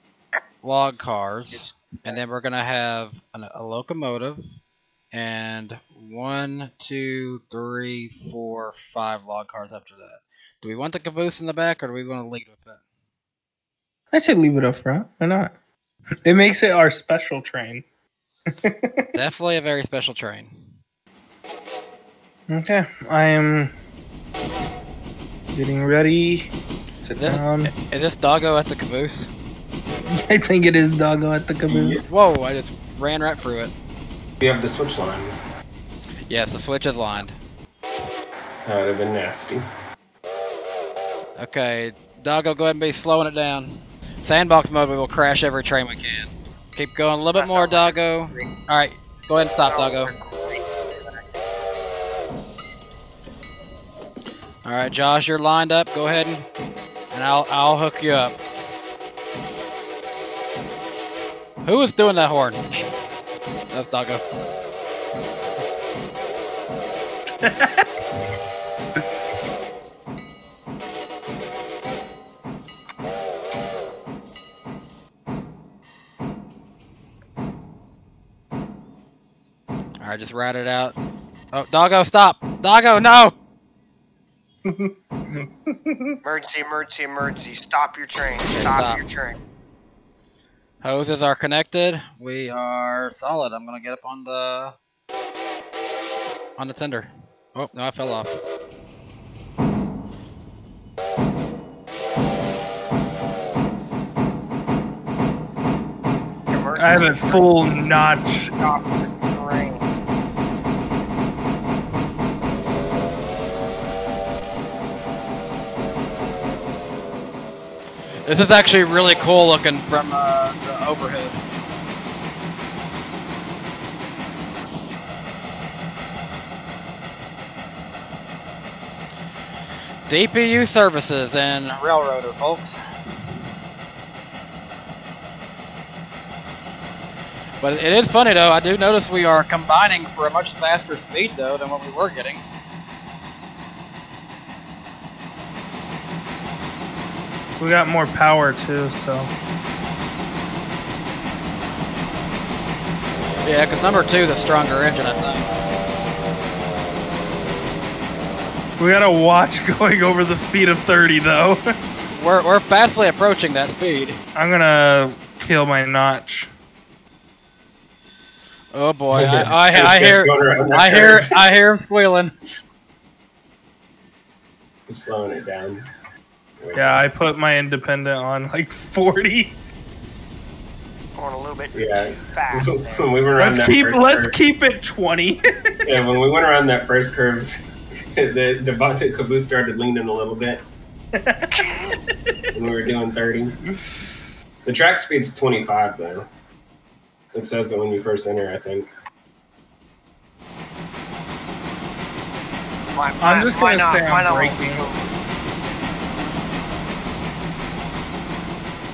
log cars, and then we're gonna have an, a locomotive, and one, two, three, four, five log cars after that. Do we want the caboose in the back, or do we want to lead with it? I say leave it up front. Why not? It makes it our special train. Definitely a very special train. Okay, I am getting ready. Sit This- down. Is this doggo at the caboose? I think it is Doggo at the caboose. Whoa, I just ran right through it. We have the switch line. Yes, the switch is lined. That would have been nasty. Okay, doggo, go ahead and be slowing it down. Sandbox mode, we will crash every train we can. Keep going a little bit That's more, doggo. Alright, go ahead and stop, doggo. Alright, Josh, you're lined up. Go ahead and, and I'll I'll hook you up. Who is doing that horn? That's doggo. Alright, just ride it out. Oh, doggo, stop! Doggo, no! Emergency, emergency, emergency. Stop your train. Stop, stop. your train. Hoses are connected. We are solid. I'm gonna get up on the on the tender. Oh no, I fell off. I have a full notch. This is actually really cool looking from uh, the overhead. DPU services and railroader, folks. But it is funny though. I do notice we are combining for a much faster speed though than what we were getting. We got more power too, so Yeah, because number two is a stronger engine, I think. we gotta watch going over the speed of 30 though. We're, we're fastly approaching that speed. I'm gonna kill my notch. Oh boy, I, I, I hear, Going around that I hear. I hear him squealing. I'm slowing it down. Yeah, I put my independent on like 40. Going a little bit Yeah. fast. there. when we went around Let's that keep first let's curve, keep it 20. yeah, when we went around that first curve, the the bus the caboose started leaning a little bit when we were doing 30. The track speed's 25 though. It says it when you first enter, I think. Why- I'm just gonna stay on Why